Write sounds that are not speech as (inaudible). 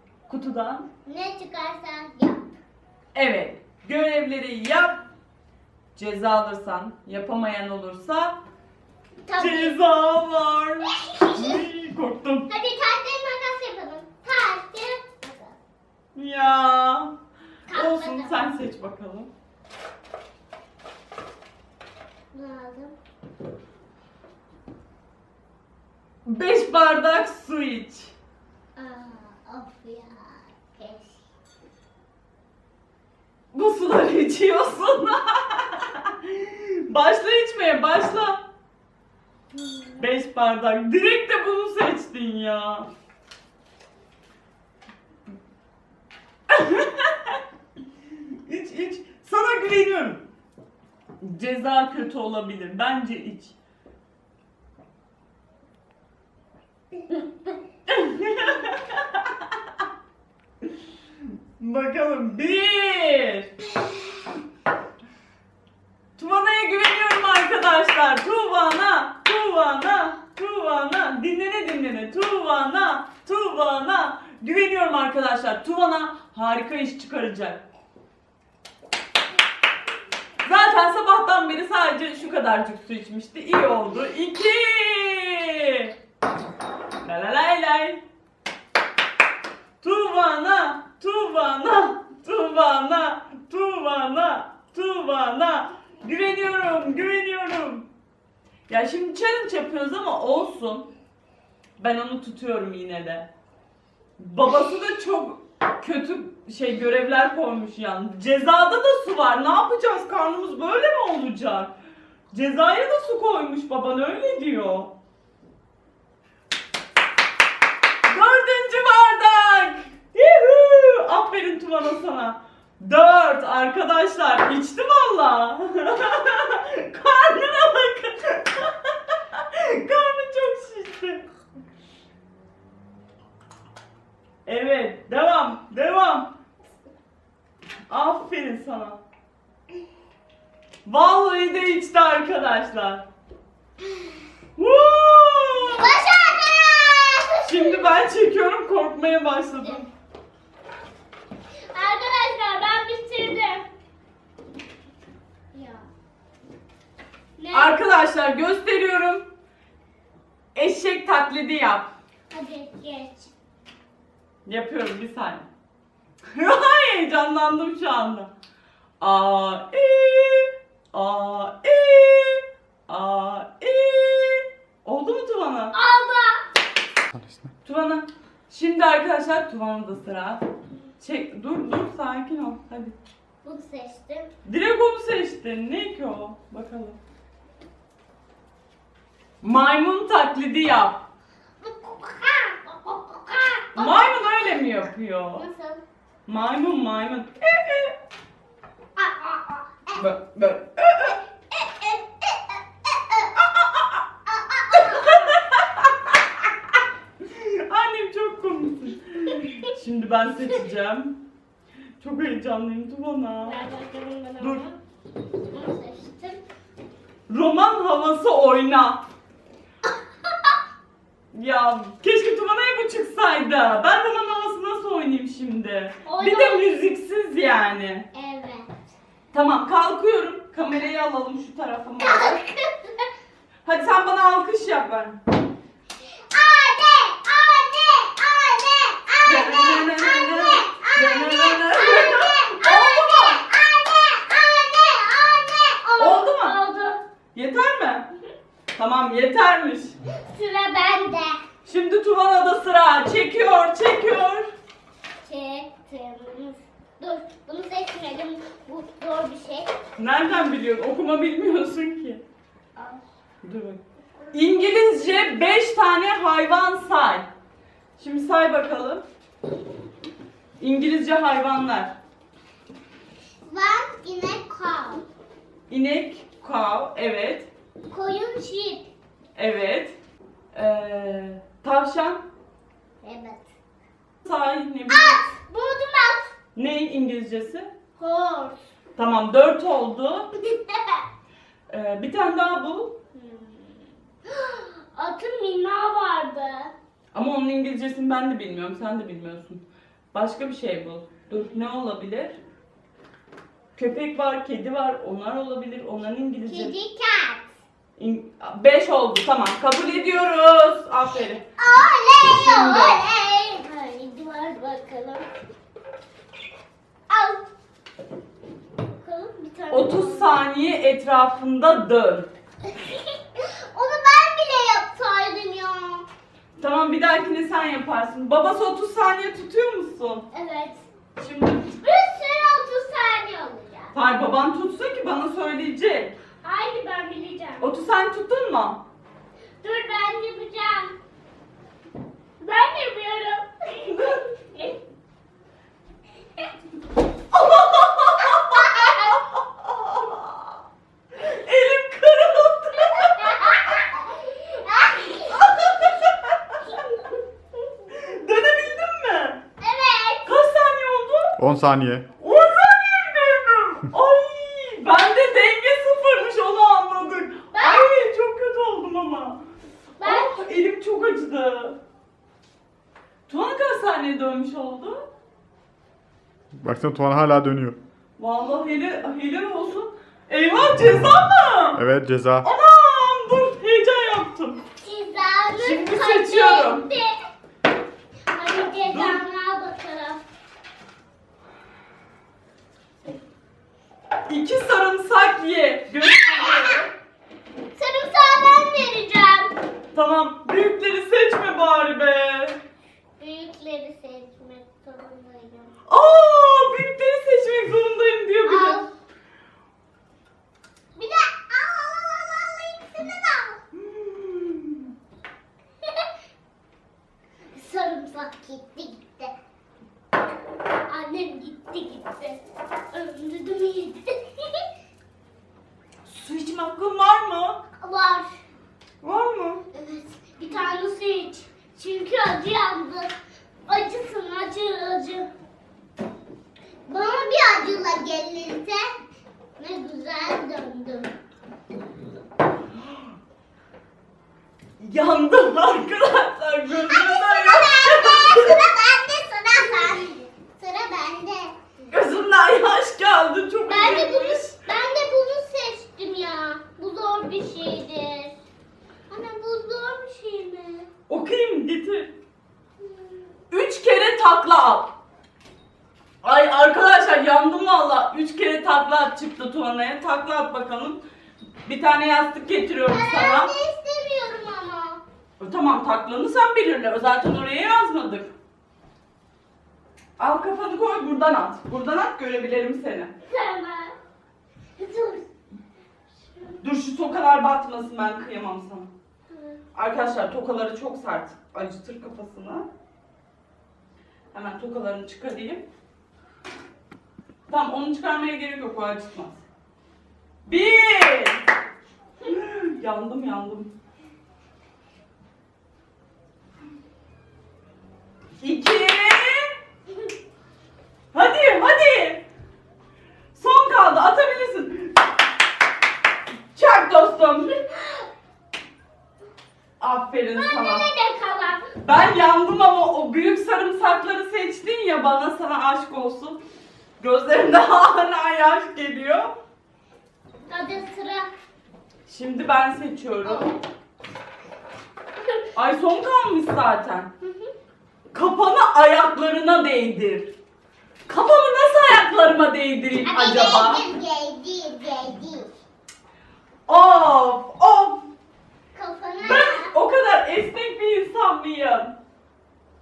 kutudan. Ne çıkarsan yap. Evet. Görevleri yap. Ceza alırsan, yapamayan olursa Tabii. ceza var. (laughs) Korktum. Hadi tahtaya makas yapalım. Tahtaya makas. Ya. Olsun sen seç bakalım. Aldım? 5 bardak su iç. Aa, of ya. Bu suları içiyorsun. (laughs) başla içmeye başla. 5 bardak. Direkt de bunu seçtin ya. iç iç. Sana güveniyorum. Ceza kötü olabilir. Bence iç. (laughs) Bakalım. Bir. Tuvana'ya güveniyorum arkadaşlar. Tuvana, Tuvana, Tuvana. Dinlene dinlene. Tuvana, Tuvana. Güveniyorum arkadaşlar. Tuvana harika iş çıkaracak. Zaten sabahtan beri sadece şu kadarcık su içmişti. İyi oldu. İki. La la lay lay. Tuvana, Tuvana, Tuvana, Tuvana, Tuvana. Güveniyorum, güveniyorum. Ya şimdi challenge yapıyoruz ama olsun. Ben onu tutuyorum yine de. Babası da çok kötü şey görevler koymuş yani. Cezada da su var. Ne yapacağız? Karnımız böyle mi olacak? Cezaya da su koymuş baban öyle diyor. Dördüncü bardak. Yuhu! Aferin Tuvana sana. Dört arkadaşlar içti valla. (laughs) Karnına bakın. (laughs) Karnı çok şişti. Evet devam devam. Aferin sana. Vallahi de içti arkadaşlar. Woo! Başardık! Şimdi ben çekiyorum korkmaya başladım. Arkadaşlar ben bitirdim. Ya. Ne? Arkadaşlar gösteriyorum. Eşek taklidi yap. Hadi geç. Yapıyorum bir saniye. (laughs) Heyecanlandım şu anda. A e a e a e Oldu mu Tuvana? Aldı. Tuvana. Şimdi arkadaşlar Tuvana'da sıra. Çek dur dur sakin ol. Hadi. Bunu seçtim. Direkt onu seçtin. Ne ki o? Bakalım. Maymun taklidi yap. Maymun öyle mi yapıyor? Nasıl? Maymun maymun. Annem çok komiksin. Şimdi ben seçeceğim. Çok heyecanlıyım Tuvana. Dur. Bunu seçtim. Roman havası oyna. Ya keşke Tuvana'ya bu çıksaydı. Ben roman oynayayım şimdi? Bir de Oyna. müziksiz yani. Evet. Tamam kalkıyorum. Kamerayı alalım şu tarafa. Hadi sen bana alkış yap ben. Anne, anne, anne, anne, anne, anne, anne, anne, Oldu mu? Oldu. Yeter mi? Tamam yetermiş. Sıra bende. Şimdi Tuvana'da sıra. Çekiyor, çekiyor. Çektim. Dur, bunu seçmedim. Bu zor bir şey. Nereden biliyorsun? Okuma bilmiyorsun ki. Dur bak. İngilizce 5 tane hayvan say. Şimdi say bakalım. İngilizce hayvanlar. One inek cow. İnek, cow, evet. Koyun sheep. Evet. Ee, tavşan, Evet. say, ne bileyim. At. Buldum at. Ne İngilizcesi? Horse. Tamam 4 oldu. (laughs) Ee, bir tane daha bul. (gasps) Atın minna vardı. Ama onun İngilizcesini ben de bilmiyorum, sen de bilmiyorsun. Başka bir şey bul. Dur ne olabilir? Köpek var, kedi var. Onlar olabilir. Onların İngilizce. Kedi cat. İng- Beş oldu. Tamam. Kabul ediyoruz. Aferin. Oley Şimdi. oley. Haydi var bakalım. Al. Bakalım bir tane. 30 saniye etrafında dön. (laughs) Onu ben bile yapsaydım ya. Tamam bir dahakine sen yaparsın. Babası 30 saniye tutuyor musun? Evet. Şimdi Bir sürü 30 saniye olacak. Hayır baban tutsa ki bana söyleyecek. Haydi ben bileceğim. 30 saniye tuttun mu? Dur ben yapacağım. Ben yapıyorum. Elim kırıldı. Dönebildin mi? evet. Kaç saniye oldu? 10 saniye. 10 saniye döndüm. (laughs) Ay bende denge sıfırmış onu anladık. Ben- Ay çok kötü oldum ama. Ben- Ah, elim çok acıdı. Tuana kaç saniye dönmüş oldu? Baksana Tuana hala dönüyor. Vallahi hele, helal olsun. Eyvah ceza mı? Evet ceza. Anam dur heyecan yaptım. Cezanı Şimdi hak seçiyorum. etti. Hadi cezanı al bakalım. İki sarımsak ye. Gösteriyorum. Sarımsağı ben vereceğim. tamam büyükleri bari be. Büyükleri seçmek zorundayım. Aa büyükleri seçmek zorundayım diyor bir Al. de. Bir de al al al al al ikisini de al. Hmm. (laughs) Sarımsak gitti gitti. Annem gitti gitti. Öldürdüm yedi. Su içme hakkın var mı? Var. Var mı? Evet. Bir tane su iç. Çünkü acı yandı. Acısın acı acı. Bana bir acıyla gelirse ne güzel döndüm. Yandım arkadaşlar gözümden Sıra bende, sıra bende. Sıra bende. Gözümden yaş geldi çok Ben de bunu, üzülmüş. ben de bunu seçtim ya. Bu zor bir şeydir. Anne bu zor bir şey mi? Okuyayım getir. Üç kere takla at. Ay arkadaşlar yandım valla. Üç kere takla at çıktı Tuana'ya. Takla at bakalım. Bir tane yastık getiriyorum Ben sana. de istemiyorum ama. E, Tamam taklanı sen belirle. Zaten oraya yazmadık. Al kafanı koy buradan at. Buradan at görebilirim seni. Tamam. Dur. Dur şu tokalar batmasın ben kıyamam sana. Arkadaşlar tokaları çok sert. Acıtır kafasını. Hemen tokalarını çıkarayım. Tamam onu çıkarmaya gerek yok o acıtmaz. Bir. (gasps) yandım yandım. İki. Hadi hadi. Son kaldı atabilirsin. Çak dostum. Aferin Anne sana. ne de kalan. Ben yandım ama o büyük sarımsakları seçtin ya bana sana aşk olsun. Gözlerimde (laughs) hala yaş geliyor. Hadi sıra. Şimdi ben seçiyorum. Ay son kalmış zaten. Kafanı ayaklarına değdir. Kafamı nasıl ayaklarıma değdireyim acaba? Geldi, geldi. Of of. Kafana. Ben o kadar esnek bir insan mıyım?